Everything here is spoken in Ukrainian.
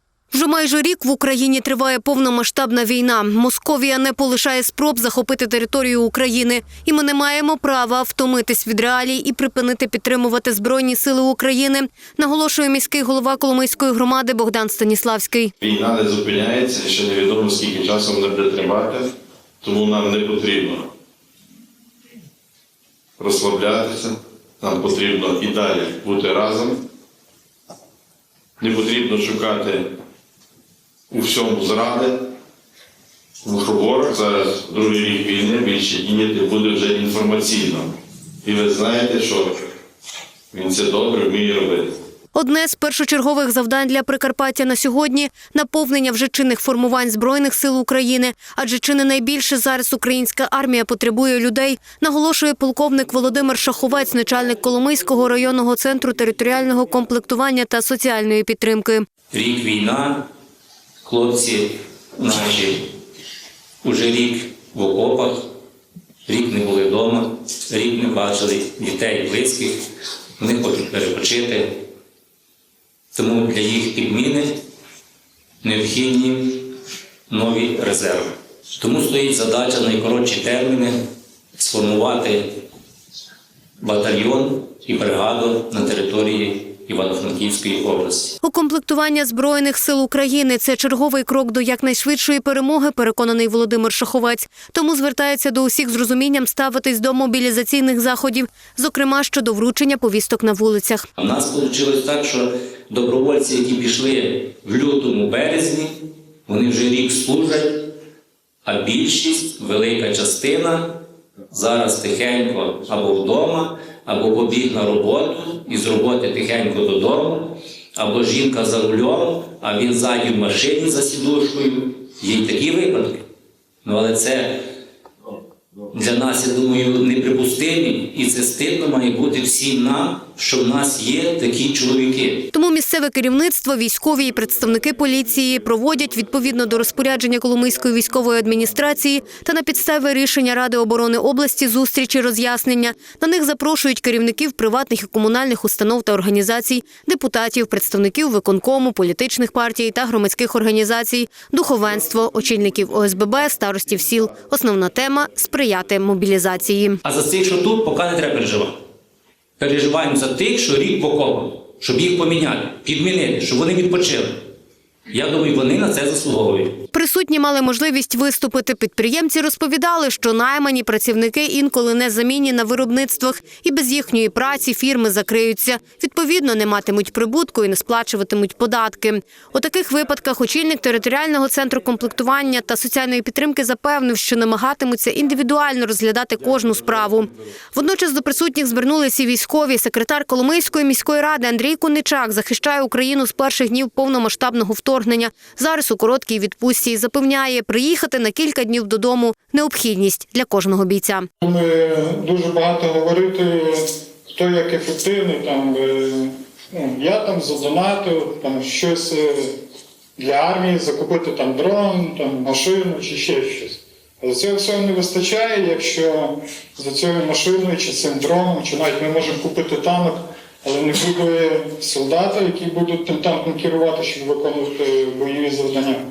Вже майже рік в Україні триває повномасштабна війна. Московія не полишає спроб захопити територію України, і ми не маємо права втомитись від реалій і припинити підтримувати збройні сили України. Наголошує міський голова Коломийської громади Богдан Станіславський. Війна не зупиняється, ще невідомо скільки часу вона буде тривати, тому нам не потрібно розслаблятися, нам потрібно і далі бути разом. Не потрібно шукати у всьому зради. Ворог зараз другий рік війни більше діяти буде вже інформаційно. І ви знаєте, що він це добре вміє робити. Одне з першочергових завдань для Прикарпаття на сьогодні наповнення вже чинних формувань збройних сил України. Адже чи не найбільше зараз українська армія потребує людей, наголошує полковник Володимир Шаховець, начальник Коломийського районного центру територіального комплектування та соціальної підтримки. Рік війна, хлопці наші уже рік в окопах, рік не були вдома, рік не бачили дітей близьких, вони хочуть перепочити. Тому для їх підміни необхідні нові резерви. Тому стоїть задача найкоротші терміни сформувати батальйон і бригаду на території Івано-Франківської області. Укомплектування збройних сил України це черговий крок до якнайшвидшої перемоги. Переконаний Володимир Шаховець. Тому звертається до усіх з розумінням ставитись до мобілізаційних заходів, зокрема щодо вручення повісток на вулицях. У нас вийшло так, що добровольці, які пішли в лютому березні, вони вже рік служать, а більшість, велика частина зараз тихенько або вдома, або побіг на роботу і з роботи тихенько додому, або жінка за рулем, а він ззаді в машині за сідушкою. Є такі випадки. Ну, але це для нас, я думаю, неприпустимі, і це стидно має бути всім нам, що в нас є такі чоловіки. Тому місцеве керівництво, військові і представники поліції проводять відповідно до розпорядження Коломийської військової адміністрації та на підставі рішення Ради оборони області зустрічі роз'яснення. На них запрошують керівників приватних і комунальних установ та організацій, депутатів, представників виконкому, політичних партій та громадських організацій, духовенство, очільників ОСББ, старостів сіл. Основна тема сприяти мобілізації. А за цих, що тут, поки не треба переживати. Переживаємо за тих, що рік в окопах, щоб їх поміняти, підмінити, щоб вони відпочили. Я думаю, вони на це заслуговують. Присутні мали можливість виступити. Підприємці розповідали, що наймані працівники інколи не замінні на виробництвах, і без їхньої праці фірми закриються. Відповідно, не матимуть прибутку і не сплачуватимуть податки. У таких випадках очільник територіального центру комплектування та соціальної підтримки запевнив, що намагатимуться індивідуально розглядати кожну справу. Водночас до присутніх звернулися військові. Секретар Коломийської міської ради Андрій Куничак захищає Україну з перших днів повномасштабного вторгнення. Зараз у короткій відпустці і запевняє, приїхати на кілька днів додому необхідність для кожного бійця. Ми дуже багато говорити, хто як ефективний. Там, е, ну, я там задонатив, там щось е, для армії, закупити там дрон, там, машину чи ще щось. Але цього всього не вистачає, якщо за цією машиною чи цим дроном, чи навіть ми можемо купити танк, але не буде солдата, які будуть тим танком керувати, щоб виконувати бойові завдання.